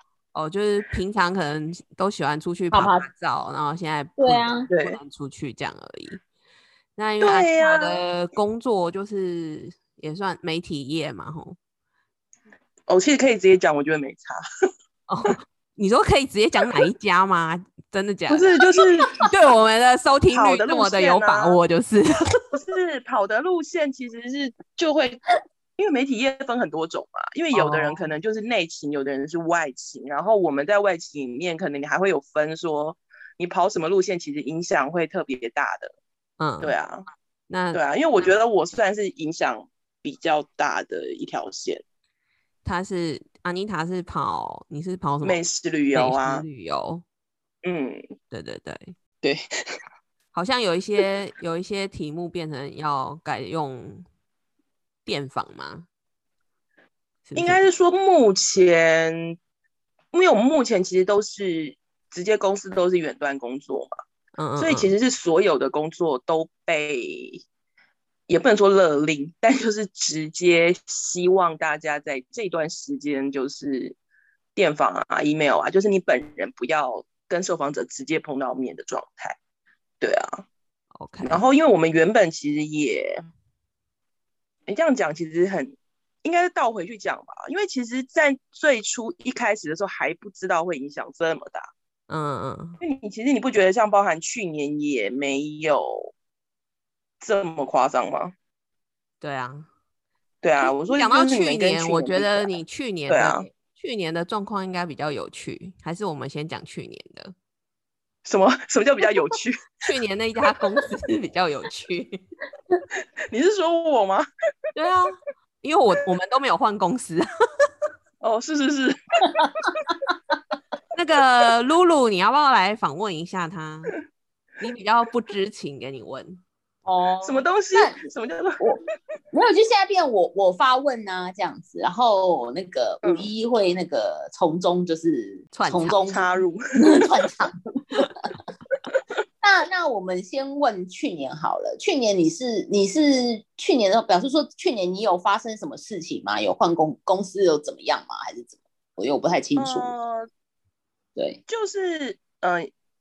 哦，就是平常可能都喜欢出去拍拍拍照，然后现在不对能啊对不能出去这样而已。那因为阿对妮塔呀的工作就是也算媒体业嘛，吼。哦，其实可以直接讲，我觉得没差，哦，你说可以直接讲哪一家吗？ 真的假的？不是就是 你对我们的收听好率的这路么的线有把啊握，就是。不是跑的路线，其实是就会。因为媒体业分很多种嘛，因为有的哦人可能就是内勤，有的人是外勤，然后我们在外勤里面，可能你还会有分说你跑什么路线，其实影响会特别大的。嗯，对。啊，那对啊，因为我觉得我算是影响比较大的一条线，他是安妮塔是跑，你是跑什么？美食美旅游食啊，旅游。嗯，对对对对， 好像有一些有一些题目变成要改用电访吗？是不应是该是说目前，因为我们目前其实都是直接公司都是远端工作嘛，嗯嗯所以其实实是所有的工作都被。也不能说勒令，但就是直接希望大家在这段时间就是电访啊、email 啊，就是你本人不要跟受访者直接碰到面的状态。对啊， OK，嗯然后，因为我们原本其实也，你这样讲其实很，应该是倒回去讲吧，因为其实，在最初一开始的时候还不知道会影响这么大，嗯嗯因为你其实你不觉得像包含去年也没有这么夸张吗？对啊。对啊，我说讲到就是你去们跟年，我比觉起得来你去年对的啊去年的状况应该比较有趣，还是我们先讲去年的？什么什么叫比较有趣？ 去年那一家公司比较有趣。 你是说我吗？对啊，因为我我们都没有换公司啊。哦，是是是，那个露露，你要不要来访问一下他？你比较不知情，给你问。哦，什么东西那？什么叫做没有，就现在变我我发问啊，这样子，然后那个五嗯一会那个从中就是串从场中 插入？ 串场。 那那我们先问去年好了，去年你是你是去年的，表示说去年你有发生什么事情吗？有换公公司有怎么样吗？还是怎么？我又不太清楚。呃，对，就是嗯、呃